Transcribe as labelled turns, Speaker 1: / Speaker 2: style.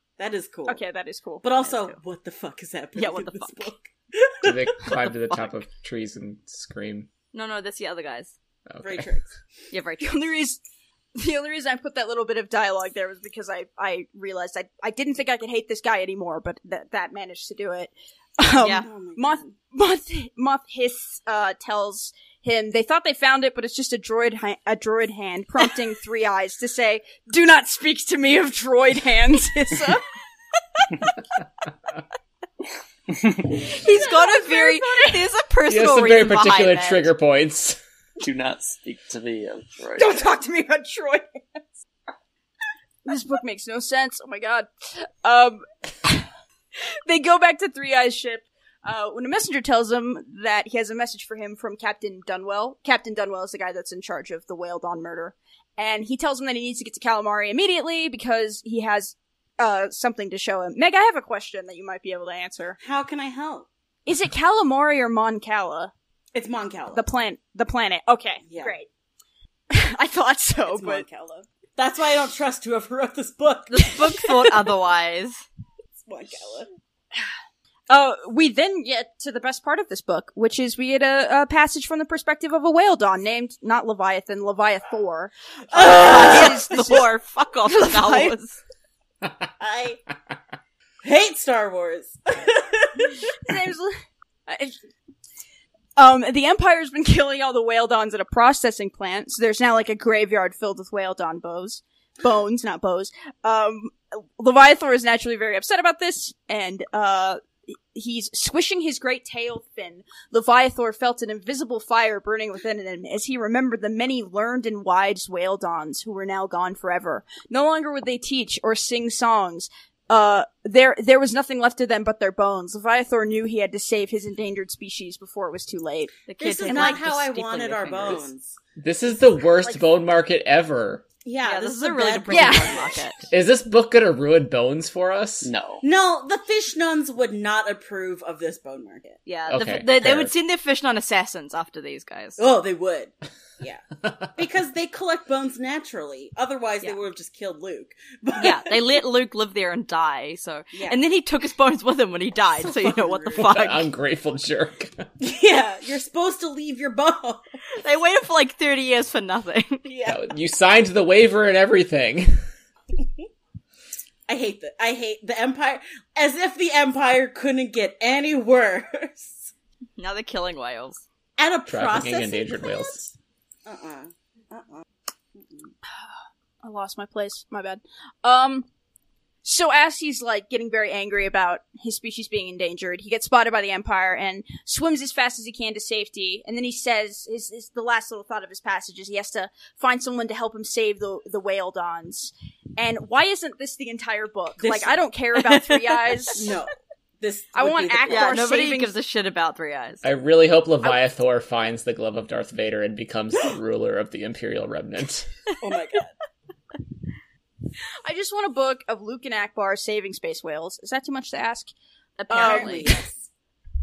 Speaker 1: that is cool.
Speaker 2: Okay, that is cool.
Speaker 1: But also,
Speaker 3: cool.
Speaker 1: what the fuck is happening?
Speaker 3: Yeah, what
Speaker 1: in
Speaker 3: the
Speaker 1: this
Speaker 3: fuck?
Speaker 1: book?
Speaker 4: Do they climb to the top of trees and scream? Oh,
Speaker 3: No, no, that's the other guys.
Speaker 4: Okay.
Speaker 1: Great tricks.
Speaker 3: Yeah, very
Speaker 2: The
Speaker 3: true.
Speaker 2: only reason the only reason I put that little bit of dialogue there was because I I realized I I didn't think I could hate this guy anymore, but that that managed to do it. Um,
Speaker 3: Yeah.
Speaker 1: Oh my
Speaker 2: Moth
Speaker 1: God.
Speaker 2: Moth Moth Hiss uh, tells him they thought they found it, but it's just a droid ha- a droid hand prompting Three Eyes to say, "Do not speak to me of droid hands." Hissa."
Speaker 3: He's got a very there's a
Speaker 4: He has
Speaker 3: personal
Speaker 4: some very
Speaker 3: reason behind
Speaker 4: particular
Speaker 3: that.
Speaker 4: trigger points.
Speaker 5: Do not speak to me, of droid.
Speaker 2: Don't talk to me about droid hands. this book makes no sense. Oh my god. Um, they go back to Three Eyes ship uh, when a messenger tells him that he has a message for him from Captain Dunwell. Captain Dunwell is the guy that's in charge of the Whale Dawn murder, and he tells him that he needs to get to Calamari immediately because he has uh, something to show him. Meg, I have a question that you might be able to answer.
Speaker 1: How can I help?
Speaker 2: Is it Calamari or Mon Cala?
Speaker 1: It's Moncala.
Speaker 2: The plan, the planet. Okay,
Speaker 1: Yeah.
Speaker 2: great. I thought so,
Speaker 1: it's
Speaker 2: but
Speaker 1: Moncala. That's why I don't trust whoever wrote this book.
Speaker 3: This book thought otherwise.
Speaker 1: It's Moncala.
Speaker 2: Uh, we then get to the best part of this book, which is we get a, a passage from the perspective of a whale don named not Leviathan, Leviathor.
Speaker 3: This is Thor. Fuck off, Star Wars.
Speaker 1: I hate Star Wars.
Speaker 2: His name's Le- uh, um, the Empire's been killing all the whale dons at a processing plant, so there's now like a graveyard filled with whale don bows. Bones, not bows. Um, Leviathor is naturally very upset about this, and, uh, he's swishing his great tail fin. Leviathor felt an invisible fire burning within him as he remembered the many learned and wise whale dons who were now gone forever. No longer would they teach or sing songs. Uh, there, there was nothing left of them but their bones. Leviathor knew he had to save his endangered species before it was too late.
Speaker 3: The kid
Speaker 1: this is
Speaker 3: had,
Speaker 1: not
Speaker 3: like,
Speaker 1: how
Speaker 3: the
Speaker 1: I
Speaker 3: steeple in
Speaker 1: wanted
Speaker 3: their
Speaker 1: our
Speaker 3: fingers.
Speaker 1: bones.
Speaker 4: This is the worst bone market ever.
Speaker 1: Yeah,
Speaker 3: Yeah, this, is a really
Speaker 1: bad
Speaker 3: depressing
Speaker 2: Yeah.
Speaker 3: yeah. market.
Speaker 4: Is this book gonna ruin bones for us?
Speaker 5: No.
Speaker 1: No, the fish nuns would not approve of this bone market.
Speaker 3: Yeah,
Speaker 4: Okay,
Speaker 3: the, they, they
Speaker 4: fair.
Speaker 3: would send their fish on assassins after these guys.
Speaker 1: Oh, they would. Yeah. because they collect bones naturally. Otherwise,
Speaker 3: Yeah.
Speaker 1: they would have just killed Luke. But
Speaker 3: yeah, they let Luke live there and die. So,
Speaker 1: Yeah.
Speaker 3: and then he took his bones with him when he died. So, you know what the fuck?
Speaker 4: Ungrateful jerk.
Speaker 1: yeah, you're supposed to leave your bones.
Speaker 3: they waited for like thirty years for nothing.
Speaker 1: Yeah.
Speaker 4: You signed the waiver and everything.
Speaker 1: I hate the I hate the Empire as if the Empire couldn't get any worse.
Speaker 3: now they're killing whales.
Speaker 1: At a
Speaker 4: Trafficking
Speaker 1: processing
Speaker 4: endangered
Speaker 1: plant?
Speaker 4: whales.
Speaker 1: Uh-uh.
Speaker 2: I lost my place. My bad. Um, so as he's like getting very angry about his species being endangered, he gets spotted by the Empire and swims as fast as he can to safety. And then he says, his, his, the last little thought of his passage is he has to find someone to help him save the the whale dons. And why isn't this the entire book?
Speaker 1: This-
Speaker 2: like I don't care about Three Eyes.
Speaker 1: No. This
Speaker 2: I
Speaker 1: would
Speaker 2: want
Speaker 1: be the-
Speaker 2: act-
Speaker 3: Yeah,
Speaker 2: Or
Speaker 3: nobody
Speaker 2: saving-
Speaker 3: gives a shit about Three Eyes.
Speaker 4: I really hope Leviathor finds the glove of Darth Vader and becomes the ruler of the Imperial Remnant.
Speaker 1: Oh my god.
Speaker 2: I just want a book of Luke and Akbar saving space whales. Is that too much to ask?
Speaker 1: Apparently. yes.